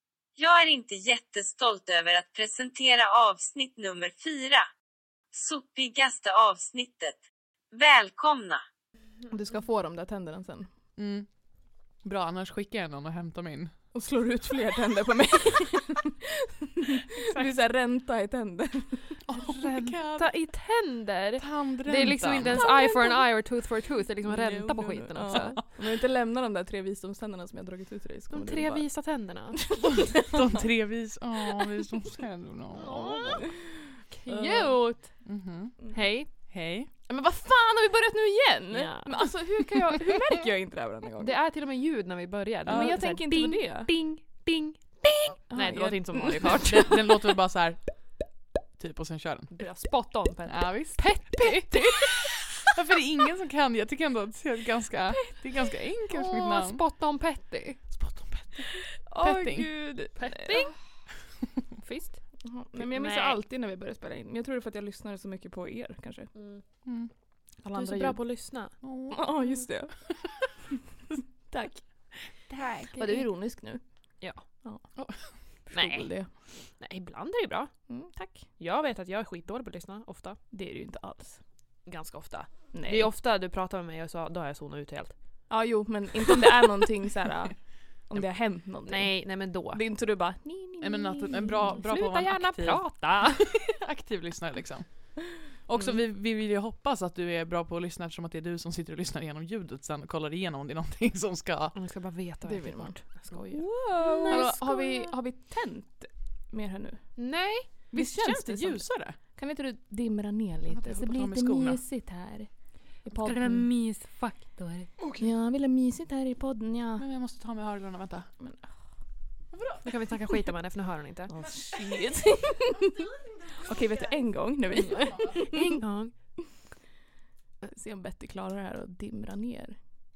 Jag är inte jättestolt över att presentera avsnitt nummer fyra. Sopigaste avsnittet. Välkomna! Du ska få de där tänderna sen. Mm. Bra, annars skickar jag någon och hämtar min. Och slår ut fler tänder på mig. det blir såhär ränta i tänder. Ränta. Ta i tänder! Tandräntan. Det är liksom inte ens eye for an eye or tooth for a tooth, det är liksom ränta på skiten också. Ja. Om jag inte lämnar de där tre visdomständerna som jag dragit ut ur dig så kommer De du tre bara- visa tänderna. De tre vis... Åh, visdomständerna. Cute! Mm-hmm. Mhm. Hej. Hej. Men vad fan har vi börjat nu igen? Ja. Men alltså hur, kan jag, hur märker jag inte det här varenda gång? Det är till och med ljud när vi börjar. Det Ja, är men jag så här tänker inte på ding, det. Ding, ding. Ja, Nej, det jag- låter inte som Mario Kart. Den, den låter väl bara så här. Typ och sen kör den. Bra, Spot on Petter. Ja, visst. Petty! Varför är det ingen som kan? Jag tycker ändå att det är ett ganska, det är ganska enkelt mitt Åh, namn. spot on Petty. Spot on pet. Åh Petting. gud. Petting. Fist. Jaha, Nej, men jag minns Nej. alltid när vi börjar spela in. Men jag tror det är för att jag lyssnar så mycket på er kanske. Mm. Alla andra ljud. att lyssna. Åh. Ja, just det. Tack. Tack. Var du ironisk nu? Tror Nej. det. Nej, ibland är det bra. Mm. Tack. Jag vet att jag är skitdålig på att lyssna, ofta. Det är det ju inte alls. Ganska ofta. Nej. Det är ofta du pratar med mig och så, då har jag zonat ut helt. Ja, jo, men inte om det är någonting så här. äh, Om det har hänt någonting. Nej, nej men då. Det är inte du bara ni, ni, Nej men att, ni, en bra, bra på att Sluta vara en gärna aktiv, prata! aktiv lyssnare liksom. Också Mm. vi, vi vill ju hoppas att du är bra på att lyssna eftersom att det är du som sitter och lyssnar igenom ljudet sen och kollar igenom om det är någonting som ska... Man ska bara Det veta vad jag vill fick man. bort. Jag skojar. Wow. Nej, Hallå, skoja. har, vi, har vi tänt mer här nu? Nej! Visst känns känns det det som det? ljusare? Kan inte du dimra ner Jag lite håller så på det att ta blir med lite skorna. mysigt här i Ska podden? mysfaktor? Ja, jag vill ha mysigt här i podden ja. Men jag måste ta med hörlurarna, vänta. Nu kan vi snacka skit om henne för nu hör hon inte. Oh, shit. Okej, vet du en gång när vi... En gång. Se om Betty klarar det här och dimra ner.